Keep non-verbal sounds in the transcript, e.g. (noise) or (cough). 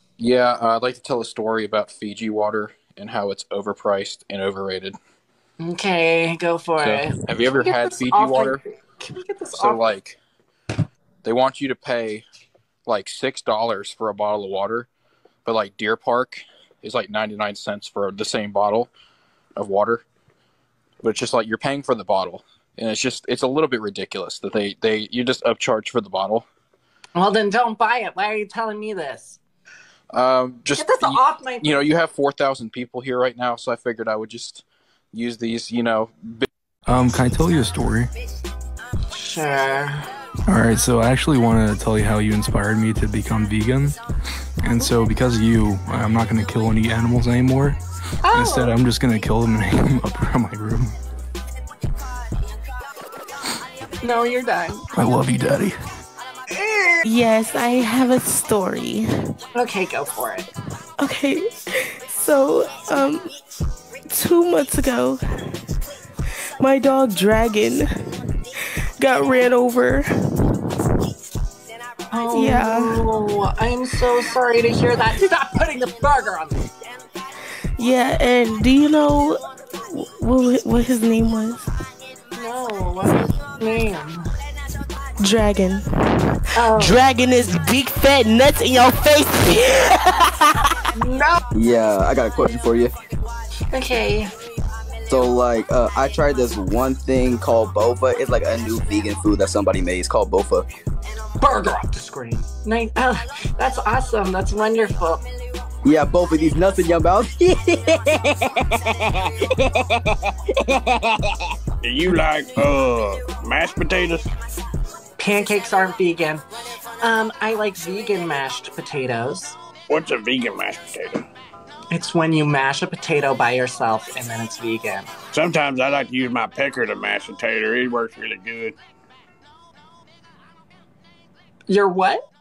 Yeah, uh, I'd like to tell a story about Fiji water and how it's overpriced and overrated. Okay, go for So, it. have you ever Can we get had Fiji off my- water? Can we get this So off? like they want you to pay like six dollars for a bottle of water, but like Deer Park is like ninety nine cents for the same bottle of water. But it's just like you're paying for the bottle. And it's just it's a little bit ridiculous that they, they you just upcharge for the bottle. Well, then don't buy it. Why are you telling me this? Um just Get this you, off my. you know, you have four thousand people here right now, so I figured I would just use these, you know, big Um, can I tell you a story? Sure. All right, so I actually want to tell you how you inspired me to become vegan. And so, because of you, I'm not going to kill any animals anymore. Instead, I'm just going to kill them and hang them up around my room. No, you're done. I love you, Daddy. Yes, I have a story. Okay, go for it. Okay, so um, two months ago, my dog Dragon got ran over. Oh, Yeah. I'm so sorry to hear that. Stop putting the burger on me. Yeah, and do you know what what his name was? No, what's his name? Dragon. Oh. Dragon is big fat nuts in your face. no. (laughs) Yeah, I got a question for you. Okay. So, like, uh, I tried this one thing called bofa. It's like a new vegan food that somebody made. It's called bofa. Burger off the screen. Nice. (laughs) Oh, that's awesome. That's wonderful. Yeah, both of these nuts in your mouth. (laughs) Do you like uh mashed potatoes? Pancakes aren't vegan. Um, I like vegan mashed potatoes. What's a vegan mashed potato? It's when you mash a potato by yourself and then it's vegan. Sometimes I like to use my pecker to mash a potato. It works really good. Your what?